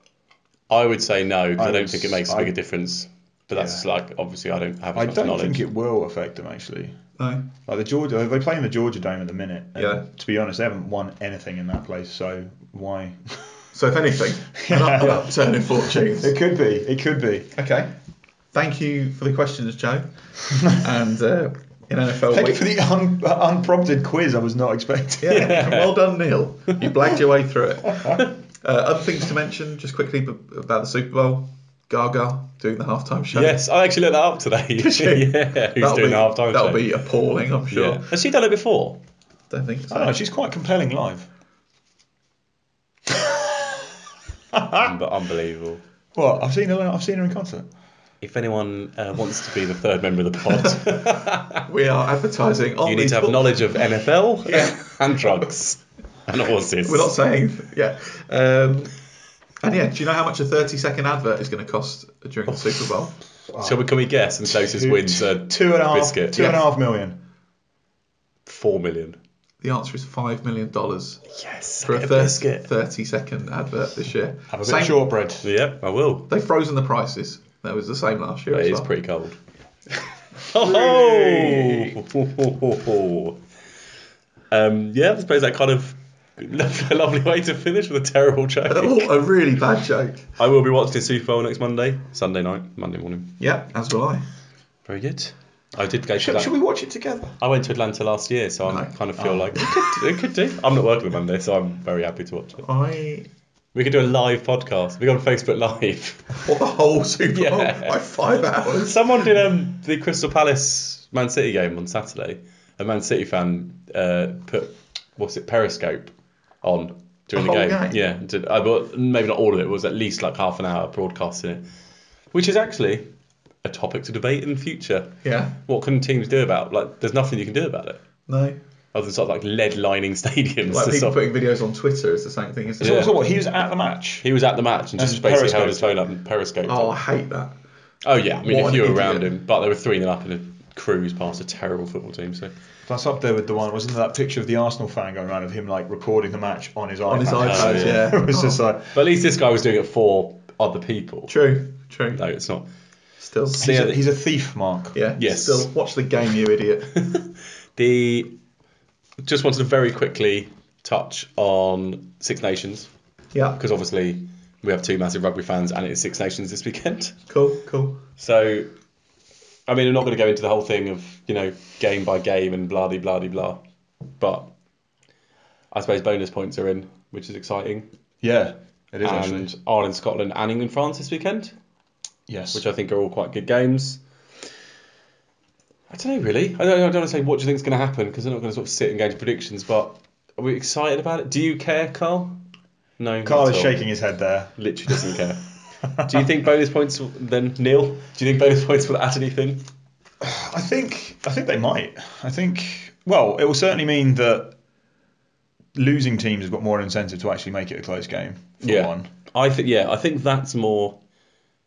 I would say no, because I, I don't would think it makes a s- big a I- difference. But that's like, obviously, I don't have as I much don't knowledge. think it will affect them actually. No. Like the Georgia, they play in the Georgia Dome at the minute. and Yeah. To be honest, they haven't won anything in that place, so why? So if anything, an, up, an upturn in fortunes. It could be. It could be. Okay. Thank you for the questions, Joe. and uh, in NFL Thank you week. for the un- uh, unprompted quiz. I was not expecting. Yeah. Well done, Neil. You blagged your way through it. Uh, other things to mention, just quickly b- about the Super Bowl. Gaga doing the halftime show. Yes, I actually looked that up today. you? yeah, who's that'll doing be, half time? That'll be appalling, I'm sure. Has she done it before? Don't think so. I don't know. She's quite compelling live. Unbe- unbelievable. What? I've seen her. I've seen her in concert. If anyone uh, wants to be the third member of the pod, we are advertising on you need these to have books. knowledge of NFL and drugs and horses. We're not saying, yeah. Um, and yeah, do you know how much a 30 second advert is going to cost during the Super Bowl? Shall we, can we guess? And closest wins uh, Two and a half. Biscuit. two and a Yeah. half million. four million. The answer is $5 million for Yes. a get 30, 30 second advert this year. Have a bit Same- of shortbread. Yeah, I will. They've frozen the prices. That was the same last year. But as it is well. pretty cold. oh! um, yeah, I suppose that kind of a lovely way to finish with a terrible joke. Oh, a really bad joke. I will be watching Super Bowl next Monday, Sunday night, Monday morning. Yeah, as will I. Very good. I did go to Should, Atlan- should we Oh. watch it together? I went to Atlanta last year, so I No. kind of feel like it could, it could do. I'm not working on Monday, so I'm very happy to watch it. I We could do a live podcast. We go on Facebook Live. what the whole Super Bowl Yeah. by five hours. Someone did um, the Crystal Palace Man City game on Saturday. A Man City fan uh, put what's it Periscope on during The the, whole game. game? Yeah, did, I but maybe not all of it. it was at least like half an hour broadcasting it, which is actually a topic to debate in future. Yeah. What can teams do about? Like, there's nothing you can do about it No. other than sort of like lead lining stadiums. Like to people stop- putting videos on Twitter is the same thing, isn't Yeah. it? So what? He was at the match. He was at the match and just And basically held periscoped. his phone up and periscoped. Oh, it. I hate that. oh yeah, I mean what if an you were idiot. around him, but they were three 0 up in a cruise past a terrible football team. So That's up there with the one. Wasn't there that picture of the Arsenal fan going around of him like recording the match on his iPad? On his Oh, iPad, yeah. yeah. it was just like But at least this guy was doing it for other people. True, true. No, it's not. Still, See He's ya. a, he's a thief, Mark. yeah, Yes. Still, watch the game, you idiot. The just wanted to very quickly touch on Six Nations yeah, because obviously we have two massive rugby fans and it is Six Nations this weekend. cool, cool. So, I mean, I'm not going to go into the whole thing of you know game by game and blah de blah de blah, but I suppose bonus points are in, which is exciting. Yeah, it is actually. And Ireland, Scotland, and England, France this weekend, Yes. which I think are all quite good games. I don't know really. I don't, I don't want to say what do you think is going to happen because I'm not going to sort of sit and gauge predictions. But are we excited about it? Do you care, Carl? No. not Carl at is all. shaking his head there. Literally doesn't care. do you think bonus points will- then nil? Do you think bonus points will add anything? I think I think they might. I think well, it will certainly mean that losing teams have got more incentive to actually make it a close game. For Yeah. one, I think yeah, I think that's more.